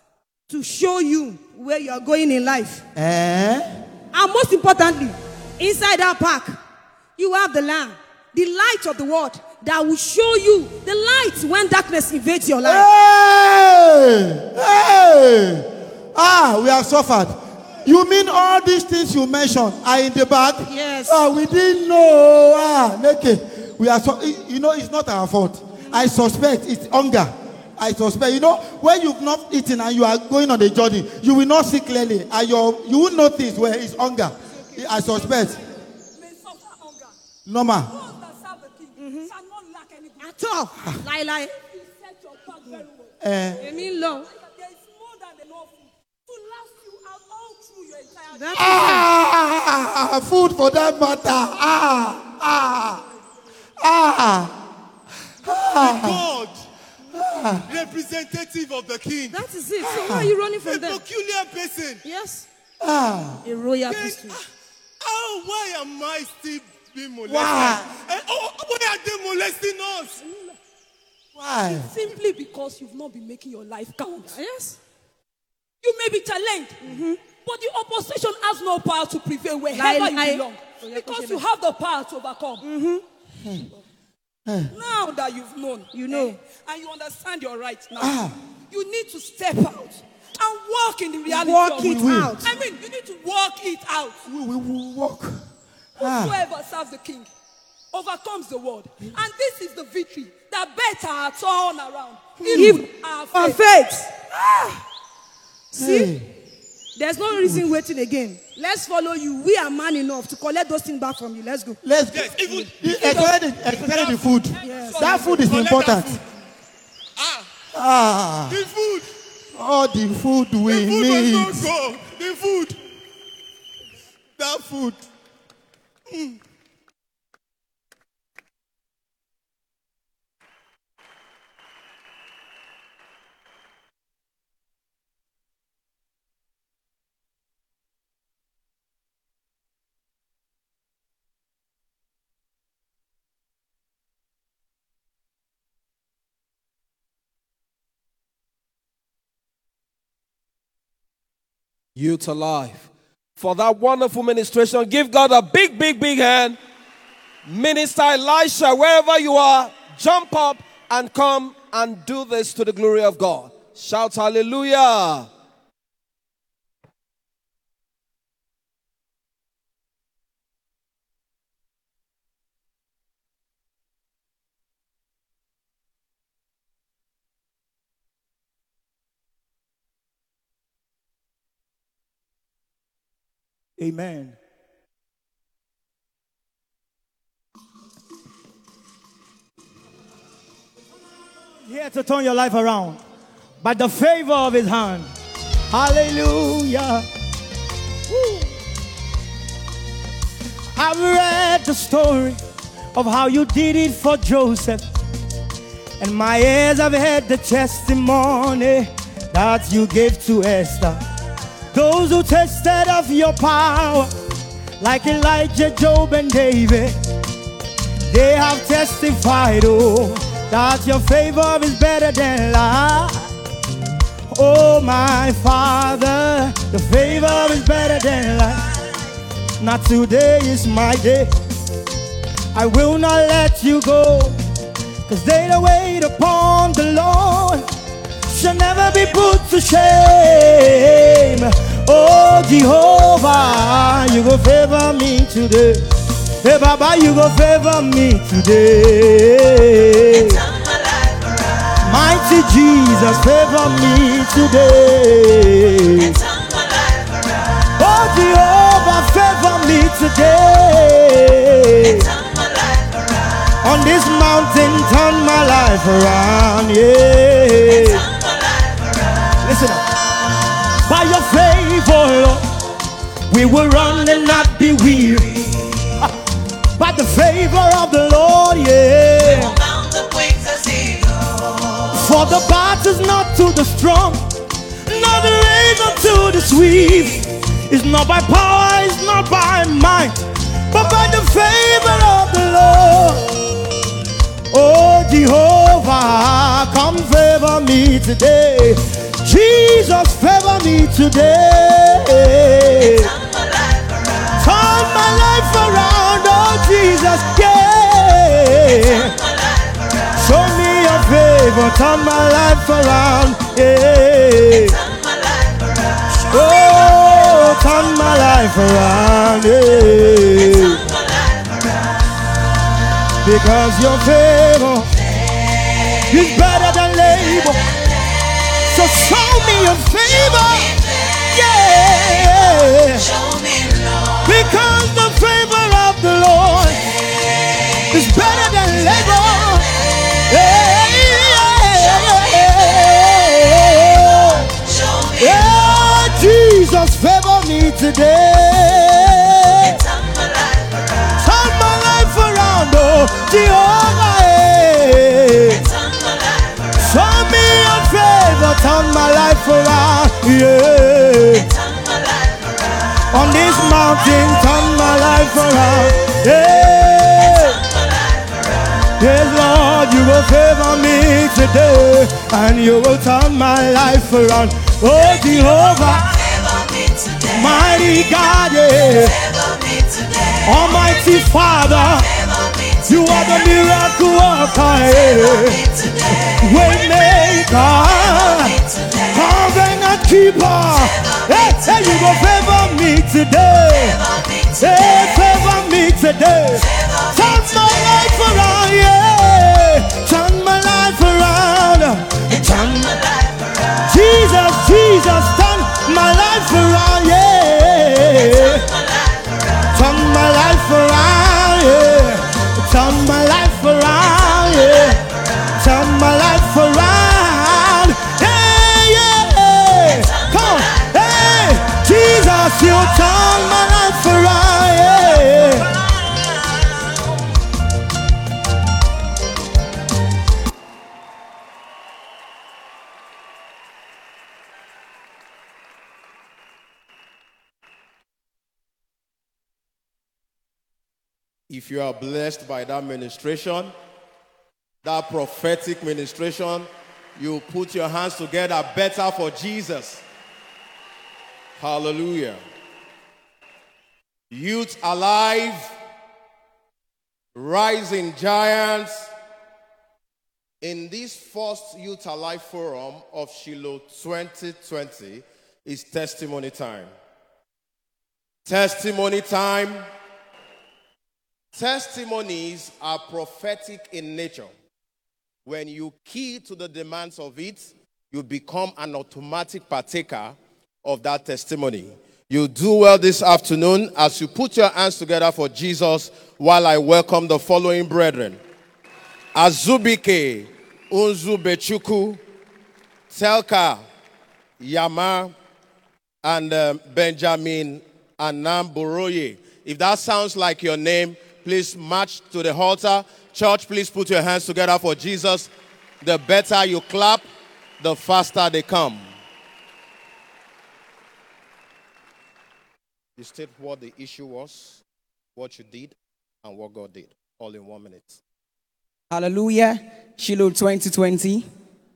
to show you where you are going in life. Eh? And most importantly, inside that pack, you have the lamb, the light of the world that will show you the light when darkness invades your life. Hey! Hey! Ah, we have suffered. You mean all these things you mentioned are in the bag? Yes. Ah, we didn't know. Ah, Neke. We are so, you know, it's not our fault. I suspect it's hunger. I suspect. You know, when you've not eaten and you are going on a journey, you will not see clearly. And your, you will notice where it's hunger. I suspect. Normal. At all. Lie, lie. Eh, Èmi ń lọ. That is ah, food for that matter. Ah, ah, ah. God, representative of the king, That is it. So why are you running a from them? peculiar person. Yes. Ah. A royal Then, priesthood. How, why am I still being molested? Why? Eh, oh, why are they molesting us? Why? Simply because you've not been making your life count. Yes. You may be challenged, but the opposition has no power to prevail wherever Lie, you lie. belong. Because you have the power to overcome. Now that you've known, You know. eh, and you understand your rights now, Ah. you need to step out and walk in the reality Walk of it it. out. I mean, you need to walk it out. We will we walk. Ah. Whoever serves the king overcomes the world. And this is the victory that better our turn around. If our Our faith faith. See? Hey. There's no reason waiting again. Let's follow you. We are man enough to collect those things back from you. Let's go. Let's Yes, even the- the food. Yes. That food is important. that food. Ah, Ah, the food. All the food we The food need. must not go. The food. That food. Hmm. You to life. For that wonderful ministration, give God a big, big, big hand. Minister Elisha, wherever you are, jump up and come and do this to the glory of God. Shout hallelujah. Amen. Here to turn your life around by the favor of his hand. Hallelujah. Woo. I've read the story of how you did it for Joseph. And my ears have heard the testimony that you gave to Esther. Those who tested of your power, like Elijah, Job, and David, they have testified, oh, that your favor is better than life. Oh, my Father, the favor is better than life. Not today is my day. I will not let you go, cause they that wait upon the Lord shall never be put to shame. Oh Jehovah, you go favor me today. Hey Baba, you go favor me today. Mighty Jesus, favor me today. Oh Jehovah, favor me today. On this mountain, turn my life around, yeah. By your favor, Lord, we will run and not be weary. By the favor of the Lord, yeah. For the battle's not to the strong, not the race unto the swift. It's not by power, it's not by might, but by the favor of the Lord. Oh Jehovah, come favor me today. Jesus, favor me today. Turn my life around, Turn my life around, oh Jesus, yeah. Show me your favor, turn my life around, yeah. Oh, turn my life around, yeah. Because your favor is better than labor. So show me your favor. Yeah. Because the favor of the Lord is better than labor. Yeah, yeah. Jesus, favor me today. Turn my life around, oh Jehovah. Turn my life around, yeah. On this mountain, turn my life around, yeah. Yes, Lord, you will favor me today, and you will turn my life around, oh Jehovah. Mighty God, yeah. Almighty Father, you are the miracle worker, yeah. Waymaker, covenant keeper. Hey, hey, you go favor me today. Hey, favor me today. Turn my life around, yeah. Turn my life around. Turn Jesus, Jesus, turn my life around. You are blessed by that ministration, that prophetic ministration, you put your hands together better for Jesus. Hallelujah. Youth alive, rising giants. In this first Youth Alive Forum of Shiloh 2020 is testimony time. Testimony time. Testimonies are prophetic in nature. When you key to the demands of it, you become an automatic partaker of that testimony. You do well this afternoon as you put your hands together for Jesus while I welcome the following brethren. Azubike Unzubechuku, Telka Yama, and um, Benjamin Anamboroye. If that sounds like your name, please march to the altar. Church, please put your hands together for Jesus. The better you clap, the faster they come. You state what the issue was, what you did, and what God did, all in one minute. Hallelujah. Shiloh 2020.